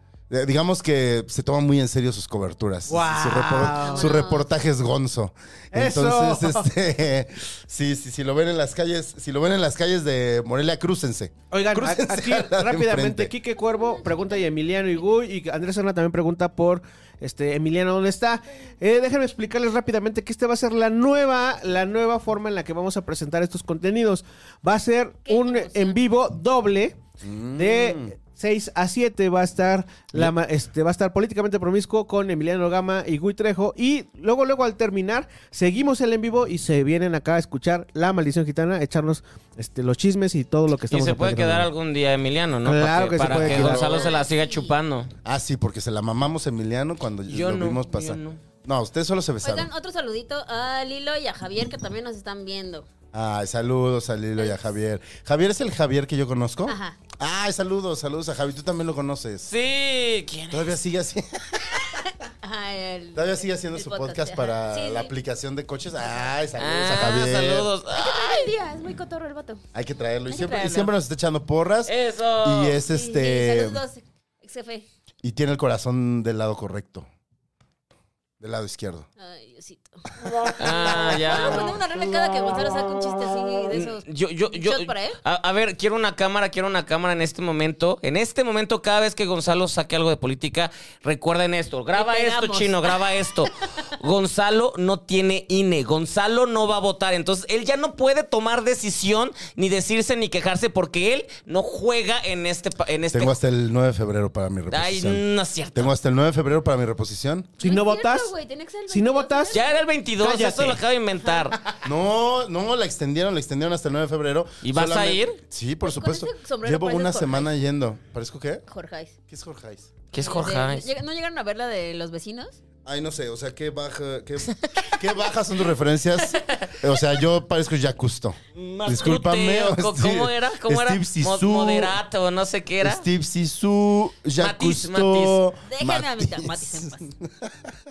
Eh, Digamos que se toma muy en serio sus coberturas. ¡Guau! Su, repor- su Vámonos. reportaje es gonzo. ¡Eso! Entonces, este, sí, sí, si lo ven en las calles, si lo ven en las calles de Morelia, crúcense. Oigan, a- Crúcense aquí a la de rápidamente, enfrente. Quique Cuervo pregunta y Emiliano Iguy y Andrés Serna también pregunta por este Emiliano dónde está. Eh, déjenme explicarles rápidamente que este va a ser la nueva, la nueva forma en la que vamos a presentar estos contenidos. Va a ser Qué un emoción. en vivo doble Mm. de 6 a 7 va a estar la, ma- este va a estar políticamente promiscuo con Emiliano Gama y Gui Trejo y luego luego al terminar seguimos el en vivo y se vienen acá a escuchar La Maldición Gitana, echarnos este los chismes y todo lo que Y estamos se puede platicando. quedar algún día Emiliano, ¿no? Claro para que, que se para puede que quedar. Gonzalo se la siga chupando. Ah, sí, porque se la mamamos a Emiliano cuando Yo lo no, vimos yo pasar. no. No, ustedes solo se besaron. Oigan, otro saludito a Lilo y a Javier que también nos están viendo. Ay, saludos a Lilo y a Javier. ¿Javier es el Javier que yo conozco? Pues. Ajá. Ay, saludos, saludos a Javi. Tú también lo conoces. Sí, ¿quién es? Todavía sigue, así, Ajá, el- todavía sigue haciendo el su podcast para ajá. Sí, la sí. aplicación de coches. Ay, saludos a Ah, Javier. saludos. Hay que traerlo el día, es muy cotorro el vato. Hay que traerlo. Y que siempre, y traerlo. siempre nos está echando porras. Eso. Y es Sí, este. sí, saludos, ex jefe. y tiene el corazón del lado correcto. Del lado izquierdo. Ay, Diosito. Ah, Vamos a poner ya. una regla cada que Gonzalo saca un chiste así de esos. Yo, yo, yo. ¿Shot para él? A, a ver, quiero una cámara, quiero una cámara en este momento. En este momento, cada vez que Gonzalo saque algo de política, recuerden esto. Graba Le esto, pegamos. chino, graba esto. Gonzalo no tiene INE. Gonzalo no va a votar. Entonces, él ya no puede tomar decisión, ni decirse, ni quejarse, porque él no juega en este. pa- En este Tengo hasta el 9 de febrero para mi Ay, reposición. no es cierto. Tengo hasta el 9 de febrero para mi reposición. Si no, No es cierto, votas, güey, tiene que ser el si no 22, votas, Ya era el 22, Cállate. eso lo acabo de inventar. No, no, la extendieron, la extendieron hasta el 9 de febrero. ¿Y vas a ir? Sí, por Con supuesto. ese sombrero Llevo pareces una Jorge. semana yendo. ¿Parezco qué? Jorgeis. Este, ¿Qué es Jorgeis? ¿Qué es De- Jorge? lleg- ¿No llegaron a ver la de los vecinos? Ay, no sé, o sea, qué baja, qué, qué bajas son tus referencias. O sea, yo parezco Jacusto. Más Discúlpame. cruteo, o co- Steve- ¿Cómo era? ¿Cómo era? Steve Mo- Sisu, Moderato, no sé qué era. Steve Sisu, Matiz, Jacusto. Déjenme a mi Matiz en paz.